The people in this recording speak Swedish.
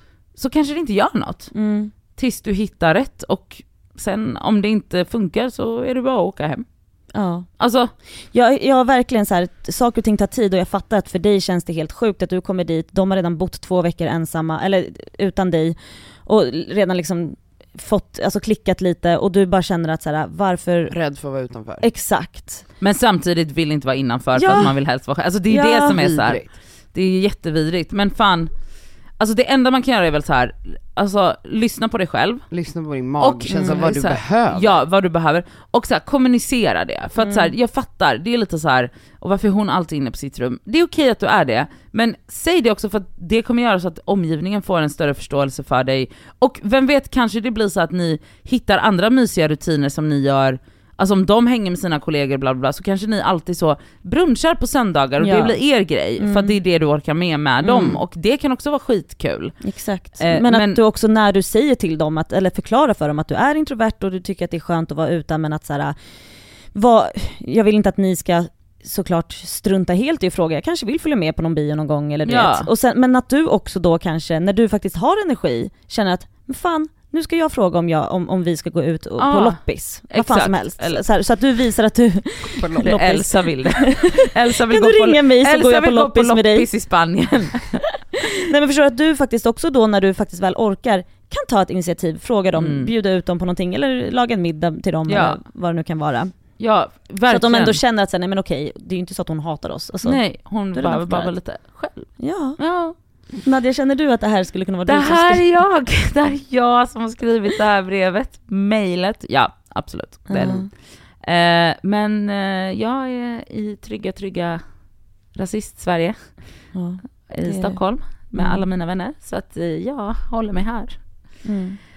så kanske det inte gör något. Mm. Tills du hittar rätt och sen om det inte funkar så är det bara att åka hem. Ja. Alltså, Jag, jag har verkligen så här, saker och ting tar tid och jag fattar att för dig känns det helt sjukt att du kommer dit, de har redan bott två veckor ensamma, eller utan dig, och redan liksom fått, alltså klickat lite och du bara känner att så här, varför, Rädd för att vara utanför. exakt. Men samtidigt vill inte vara innanför för Ja. att man vill helst vara själv. Alltså det är Ja. det som är så här. Det är jättevidrigt. Men fan, alltså det enda man kan göra är väl så här. alltså lyssna på dig själv. Lyssna på din magkänsla, mm, vad du här, behöver. Ja, vad du behöver. Och så här, kommunicera det. För att så här, Mm. jag fattar, det är lite så här. och varför är hon alltid inne på sitt rum? Det är okej att du är det, men säg det också för att det kommer göra så att omgivningen får en större förståelse för dig. Och vem vet, kanske det blir så att ni hittar andra mysiga rutiner som ni gör Alltså om de hänger med sina kollegor bla bla, bla så kanske ni alltid så brunchar på söndagar och Ja. det blir er grej för Mm. att det är det du orkar med med Mm. dem och det kan också vara skitkul. Exakt. Eh, men att men- du också när du säger till dem, att, eller förklarar för dem att du är introvert och du tycker att det är skönt att vara utan men att så här, vad, jag vill inte att ni ska såklart strunta helt i att fråga, jag kanske vill följa med på någon bio någon gång eller du Ja. vet. Och sen, men att du också då kanske, när du faktiskt har energi, känner att men fan, nu ska jag fråga om, jag, om, om vi ska gå ut och, på Ja, loppis. Vad fan som helst. Så, här, så att du visar att du... Eller Loppis. Elsa vill det. Elsa vill Kan gå du på, ringa mig så Elsa går jag på vill gå loppis med dig? loppis i Spanien. Nej men förstår att du faktiskt också då när du faktiskt väl orkar kan ta ett initiativ, fråga dem, Mm. bjuda ut dem på någonting eller laga en middag till dem Ja. eller vad det nu kan vara. Ja, verkligen. Så att de ändå känner att så här, nej men okej, det är ju inte så att hon hatar oss. Alltså, Nej, hon bara vara lite själv. Ja. Ja. Nadja, känner du att det här skulle kunna vara Det du som här är jag, det här är jag som har skrivit det här brevet, mejlet. Ja, absolut. Det. Ja. Eh, men eh, jag är i trygga, trygga rasist-Sverige Ja. i Stockholm med Mm. alla mina vänner. Så att eh, jag håller mig här. Mm.